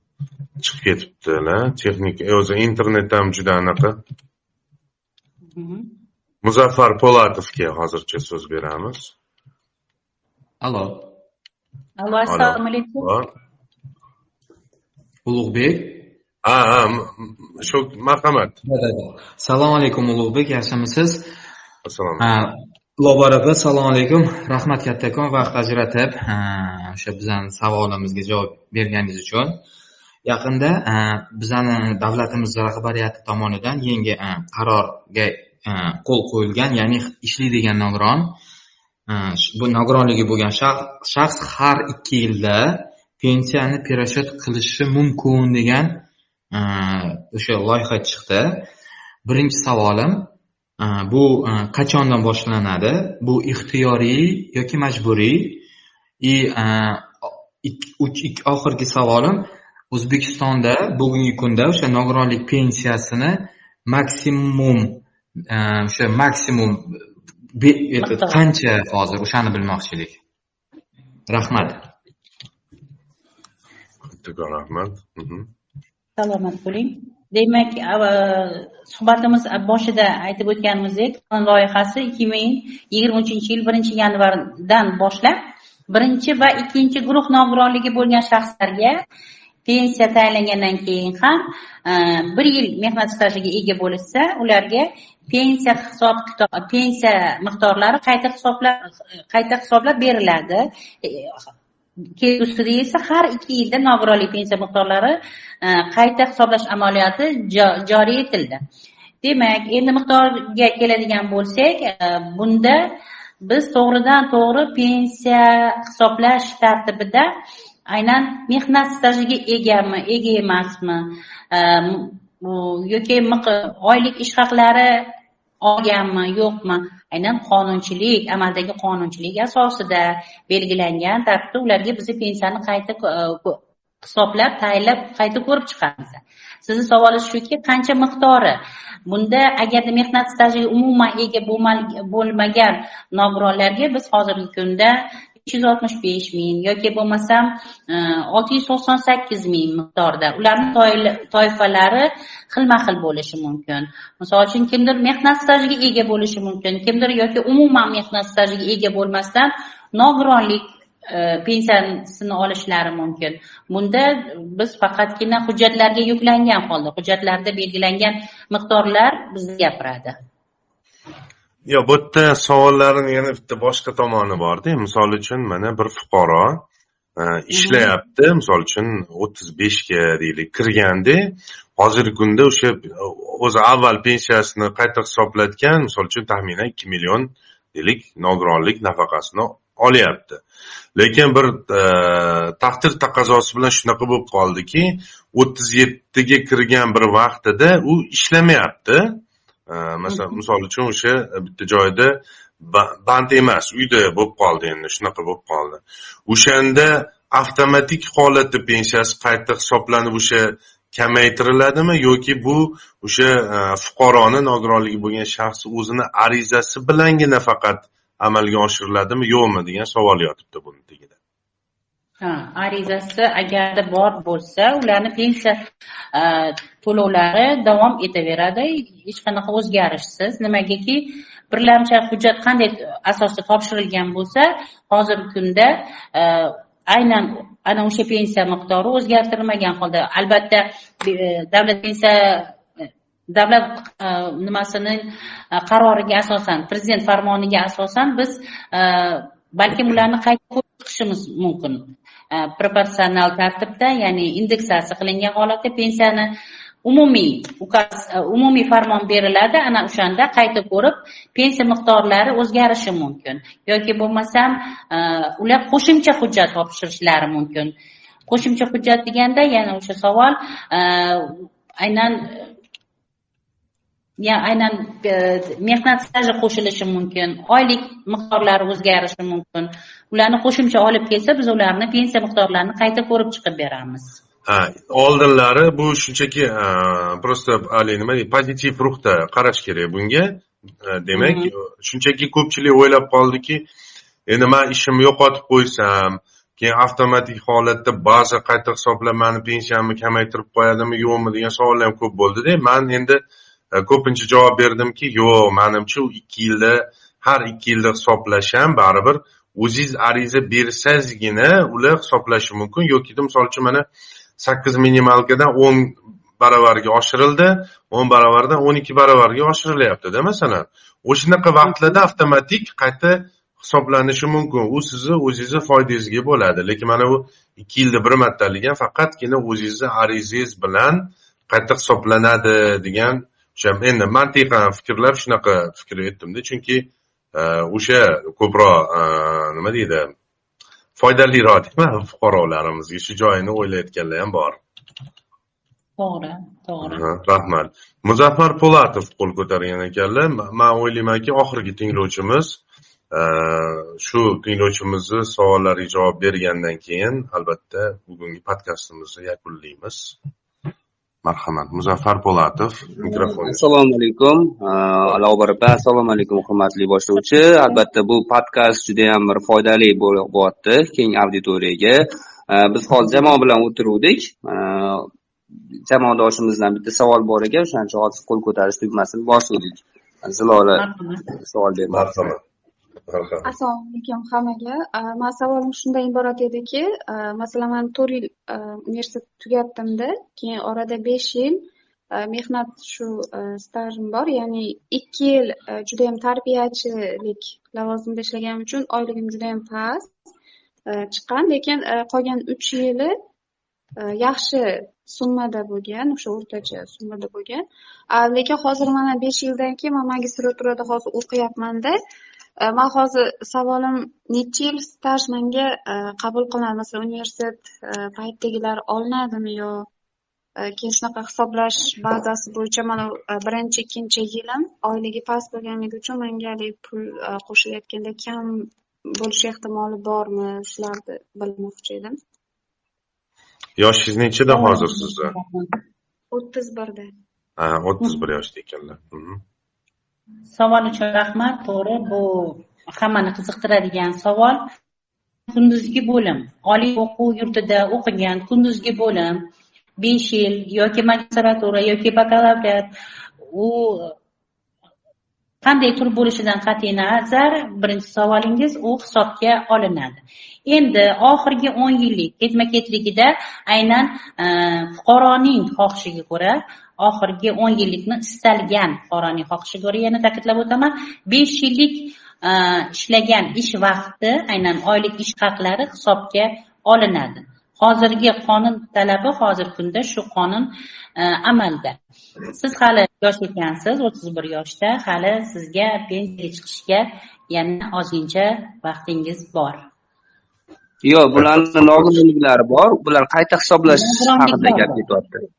Chiqib ketibdilar texnik o'zi internetda ham juda anaqa. Muzaffar po'latovga hozircha so'z beramiz. Allo allo assalomu alaykum. Ulug'bek? Ha ha shu marhamat. Assalomu alaykum ulug'bek yaxshimisiz? Assalomu lobar opa assalomu alaykum. Rahmat kattakon vaqt ajratib. O'sha bizani savolimizga javob berganingiz uchun yaqinda э, bizani davlatimiz rahbariyati tomonidan yangi э, qarorga э, qo'l qo'yilgan ya'ni ishlaydigan nogiron bu nogironligi bo'lgan shaxs har ikki yilda pensiyani перерасчет qilishi mumkin degan e, o'sha loyiha chiqdi. Birinchi savolim e, bu e, qachondan boshlanadi? Bu ixtiyoriy yoki majburiy? И oxirgi savolim o'zbekistonda bugungi kunda o'sha nogironlik pensiyasini maksimum o'sha maksimum qancha hozir? O'shani bilmoqchi edik rahmat kattakon rahmat. Salomat bo'ling. Demak suhbatimiz boshida aytib o'tganimizdek loyihasi ikki ming yigirma uchinchi yil birinchi yanvardan boshlab birinchi va ikkinchi guruh nogironligi bo'lgan shaxslarga pensiya tayinlangandan keyin ham e, bir yil mehnat stajiga ega bo'lishsa ularga pensiya hisob pensiya miqdorlari qayta hisoblab qayta hisoblab beriladi. E, Kelgusida esa har ikki yilda nogironlik pensiya miqdorlari e, qayta hisoblash amaliyoti joriy etildi. Demak endi miqdorga keladigan bo'lsak bunda biz to'g'ridan to'g'ri pensiya hisoblash tartibida aynan mehnat stajiga egami ega emasmi? Yoki oylik ish haqlari olganmi yo'qmi? Aynan qonunchilik amaldagi qonunchilik asosida belgilangan tartibda ularga biz pensiyani qayta e, hisoblab tayinlab qayta ko'rib chiqamiz. Sizni savolingiz shuki qancha miqdori? Bunda agarda mehnat stajiga umuman ega bo'lmagan nogironlarga biz hozirgi kunda uch yuz oltmish besh ming yoki bo'lmasam e, olti yuz to'qson sakkiz ming miqdorda. Ularni toifalari xilma xil bo'lishi mumkin. Misol uchun kimdir mehnat stajiga ega bo'lishi mumkin kimdir yoki umuman mehnat stajiga ega bo'lmasdan nogironlik e, pensiyasini olishlari mumkin. Bunda biz faqatgina hujjatlarga yuklangan holda hujjatlarda belgilangan miqdorlar bizni gapiradi. Yo bu yerda savollarni yana bitta boshqa tomoni borda. Misol uchun mana bir fuqaro e, ishlayapti. Misol uchun o'ttiz beshga deylik kirganda hozirgi kunda o'sha o'zi avval pensiyasini qayta hisoblatgan misol uchun taxminan ikki million deylik nogironlik nafaqasini olyapti. Lekin bir e, taqdir taqozosi bilan shunaqa bo'lib qoldiki o'ttiz yettiga kirgan bir vaqtida u ishlamayapti masalan misol uchun o'sha bitta joyda band emas uyda bo'lib qoldi endi shunaqa bo'lib qoldi. O'shanda avtomatik holatda pensiyasi qayta hisoblanib o'sha kamaytiriladimi yoki bu o'sha fuqaroni nogironligi bo'lgan shaxs o'zini arizasi bilangina faqat amalga oshiriladimi yo'qmi degan savol yotibdi buni tagida ha arizasi agarda bor bo'lsa ularni pensiya e, to'lovlari davom etaveradi. Hech qanaqa o'zgarishsiz. Nimagaki birlamchi hujjat qanday asosda topshirilgan bo'lsa hozirgi kunda e, aynan ana o'sha pensiya miqdori o'zgartirilmagan holda albatta e, davlat pensiya davlat nimasini qaroriga asosan prezident farmoniga asosan biz balkim ularni qayta ko'rib chiqishimiz mumkin. Proporsional tartibda ya'ni indeksatsiya qilingan holatda pensiyani umumiy ukaz umumiy farmon beriladi ana o'shanda qayta ko'rib pensiya miqdorlari o'zgarishi mumkin yoki bo'lmasam ular qo'shimcha hujjat topshirishlari mumkin qo'shimcha hujjat deganda yana o'sha savol aynan aynan e, mehnat staji qo'shilishi mumkin oylik miqdorlari o'zgarishi mumkin. Ularni qo'shimcha olib kelsa biz ularni pensiya miqdorlarini qayta ko'rib chiqib beramiz. Ha oldinlari bu shunchaki просто haligi nima deydi pozitiv ruhda qarash kerak bunga. Demak shunchaki ko'pchilik o'ylab qoldiki endi man ishimni yo'qotib qo'ysam keyin avtomatik holatda ba'zi qayta hisoblamani pensiyamni kamaytirib qo'yadimi yo'qmi degan savollar ham ko'p bo'ldida. Man endi E, E, ko'pincha javob berdimki yo'q manimcha u ikki yilda har ikki yilda hisoblash ham baribir o'ziz ariza bersangizgina ular hisoblashi mumkin. Yoki misol uchun mana sakkiz minimalkadan o'n baravarga oshirildi o'n baravardan o'n ikki baravarga oshirilyaptida masalan. O'shanaqa vaqtlarda avtomatik qayta hisoblanishi mumkin. U sizni o'zingizni foydangizga bo'ladi. Lekin mana bu ikki yilda bir martalik ham faqatgina o'zingizni arizangiz bilan qayta hisoblanadi degan o'sha endi mantiqan fikrlab shunaqa fikr etdimda chunki e, o'sha ko'proq e, nima deydi foydaliroq deyman fuqarolarimizga shu joyini o'ylayotganlar ham bor. To'g'ri to'g'ri. Rahmat. Muzaffar po'latov qo'l ko'targan ekanlar. Man o'ylaymanki oxirgi tinglovchimiz e, shu tinglovchimizni savollariga javob bergandan keyin albatta bugungi podkastimizni yakunlaymiz Marhamat, Muzaffar Po'latov, mikrofon. Assalomu alaykum. Allohu baraka. Assalomu alaykum hurmatli boshlovchi. Albatta bu podkast juda ham bir foydali bo'lyapti keng auditoriyaga. Biz hozir jamoa bilan o'tiruvdik. Jamoadoshimizdan bitta savol bor ekan, o'shaning uchun hozir qo'l ko'tarish tugmasini bosuvdik. Zilola savol berdi. Marhamat. Assalomu alaykum hammaga. Mani savolim shundan iborat ediki masalan man to'rt yil universitet tugatdimda keyin orada besh yil mehnat shu stajim bor ya'ni ikki yil judayam tarbiyachilik lavozimida ishlaganim uchun oyligim judayam past chiqqan. Lekin qolgan uch yili yaxshi summada bo'lgan o'sha o'rtacha summada bo'lgan. Lekin hozir mana besh yildan keyin man magistraturada hozir o'qiyapmanda. Man hozir savolim necha yil staj manga qabul qilinadi masalan universitet paytidagilar olinadimi yo keyin shunaqa hisoblash bazasi bo'yicha mana birinchi ikkinchi yilim oyligi past bo'lganligi uchun manga haligi pul qo'shilayotganda kam bo'lishi ehtimoli bormi shularni bilmoqchi edim yoshingiz nechida hozir sizni o'ttiz birda ha o'ttiz bir yoshda ekanlar savol uchun rahmat to'g'ri. Bu hammani qiziqtiradigan savol. Kunduzgi bo'lim. Oliy o'quv yurtida o'qigan kunduzgi bo'lim. Besh yil yoki magistratura yoki bakalavriat. U qanday tur bo'lishidan qat'iy nazar birinchi savolingiz u hisobga olinadi. Endi oxirgi o'n yillik ketma ketligida aynan e, fuqaroning xohishiga ko'ra oxirgi o'n yillikni istalgan fuqaroning xohishiga ko'ra yana ta'kidlab o'taman. Besh yillik e, ishlagan ish vaqti aynan oylik ish haqlari hisobga olinadi. Hozirgi qonun talabi hozirgi kunda shu qonun e, amalda. Siz hali yosh ekansiz o'ttiz bir yoshda hali sizga pensiyaga chiqishga yana ozgincha vaqtingiz bor. Yo'q bularni nogironliklari bor. Bular qayta hisoblash haqida gap ketyapti